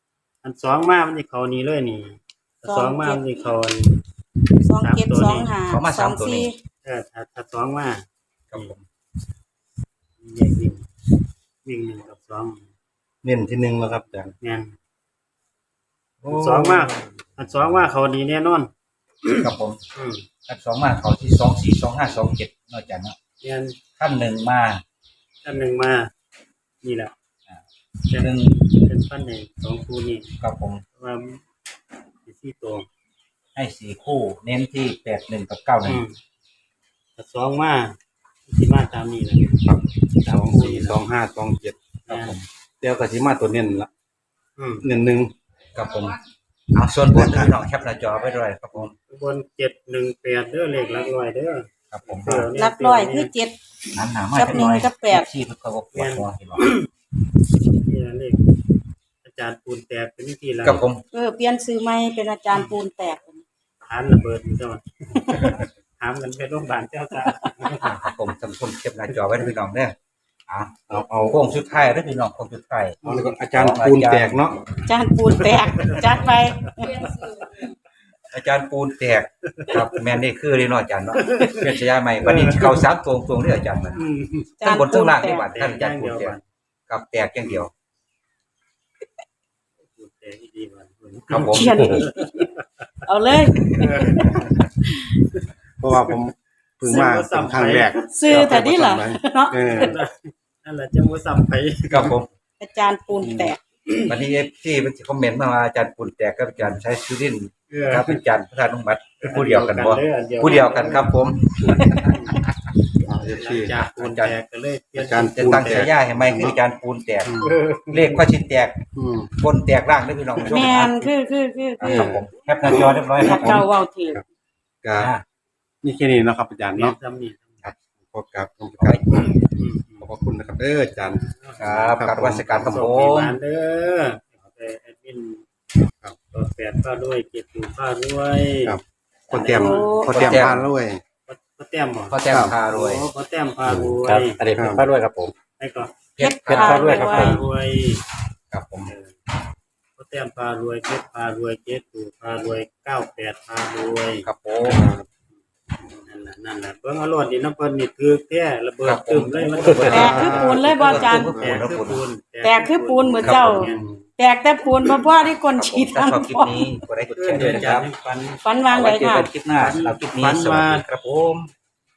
อันสองมามันจะเขานี้เลยนี่อันสองมามันจะเขาอันสองเจ็ดสองห้าสองสี่เออ ถ้าถ้าสองมาครับผมแยกวิ่งวิ่งหนึ่งกับสองเน้นที่หนึ่งแล้วครับอาจารย์แม่นอันสองมาอันสองมาเขาดีแน่นอน ครับผมอืมอันสองมาเขาที่สองสี่สองห้าสองเจ็ดนอกจากนั้นแม่นขั้นหนึ่งมาอันหนึ่งมา นี่แหละหนึ่งเป็นปั้นในสองคู่นี่ครับผมเพราะว่าสิสี่ตัวให้สี่คู่ เน้นที่แปดหนึ่งกับเก้าหนึ่อืงม แต่สองมาสิมาตามนี้แหละ ครับสองสี่สองห้าสองเจ็ดครับผมเดี๋ยวกสิมาตัวเน้นละอืม เน้นหนึ่งครับผมเอาส่วนบนพี่น้องแคปหน้าจอไว้ด้วยครับผมบนเจ็ดหนึ่งแปดเด้อเลขหลักร้อยเด้อครับผมเดี๋ยวนี้หลักร้อยคือเจ็ด น้ำหนามากับหนึ่งกับแปดที่เพิ่งเขาบอกปวดหัวเห็นหรอนี่ละเลขอาจารย์ปูนแตกเป็นวิธีละครับผมเออเปลี่ยนซื้อใหม่เป็นอาจารย์ปูนแตกฐานระเบิดนี่เจ้า ถามกันไปโรงพยาบาลเจ้าตาครับผมท่านผู้ชมแคปหน้าจอไว้ด้วยพี่น้องเนี่ยเอาเอาเอาโค้งสุดท้ายด้วยพี่น้องโค้งสุดท้ายเอาแล้วก็อาจารย์ปูนแตกเนาะอาจารย์ปูนแตกจัดไปอาจารย์ปูนแตกครับแมนนี่คือเรียนอาจารย์เนาะเพื่อนชายาใหม่วันนี้เขาสามตรงตรงๆเรื่องอาจารย์มันอืมอาทั้จางรย์บนทั้งล่างปูนี่นแตกบัดท่านอาจารย์ปูนแตกกับแตกอย่างเดียว ปูนแตกดีกว่า ครับผม เขียนเอาเลยเพ ราะว่าผมเพิ่งมาเป็นครั้งแรกซื้อแต่นี่ล่ะเนาะ เออนั่นแหละจะมัวซ้ำไปครับผมอาจารย์ปูนแตก วันนี้เอฟซีมันคอมเมนต์มาว่าอาจารย์ปูนแตกกับอาจารย์ใช้สุรินทร์เออครับอาจารย์พระธานุมัติเป็นผู้เดียวกันบ่ด้ออันผู้เดียวกันครับผมจากปูนแตกก็เลยเปลี่ยนอาจารย์จะปูนตั้งแตฉากยาให้ไหมคืออาจารย์ปูนแตก เออเลขว่าชิ้นแตกอืม บนแตกล่างด้วยพี่น้องผู้ชแมมนคือคือคือคือครับผมแคปหน้าจอเรียบร้อยคถ้ารับผมเจ้าเว้าถือ ก็อ่า นี่แค่นี้เนาะครับอาจารย์เนาะเนาะซ้ำนี่ขอบกับขอบครักับบขอบพระคุณนะครับเอออาจารย์ครับกรารวัสการครับส่ผงที่มบ้านเด้อแต่แอดมินครับตัวแปดก็ด้วยเจ็ดอยู่ก็ด้วยครับคนเตรียมคนเตรียมพานด้วยก็แต้มบ่พ่อแจ้งพารวยโอ้ก็แต้มพารวครับยอันนี้เป็นพระด้วยครับผมไอ้ก็เพชรเพชรพารวยครับผมรวยครับผมเออก็แต้มพารวยเพชรพารวยเจ็ดอยู่พารวยเก้าแปดพารวยครับผม นั่นแหละนั่นแหละเบิ่งเอารมณ์นี่น้ำเพิ่นนี่คือแท้ระเบิดตึมเลยมันแตกคือปูนเลยบ่อาจารย์ แตกคือปูนแตกคือปูนเหมือนเจ้า แตกแต่ปูนบ่พอที่คนฉีดถ้าทางชอบคลิปพ่อนี้กดไลค์กดเอแชอร์ด้เดี๋วยยวนะคอาจารรับย์ให้ฟัน ฝันวางเอาเลไว้ยเจอค่ะ กันคลิปหน้าสำหรับคลิปนี้ฝันสวัว่าสดีครับผม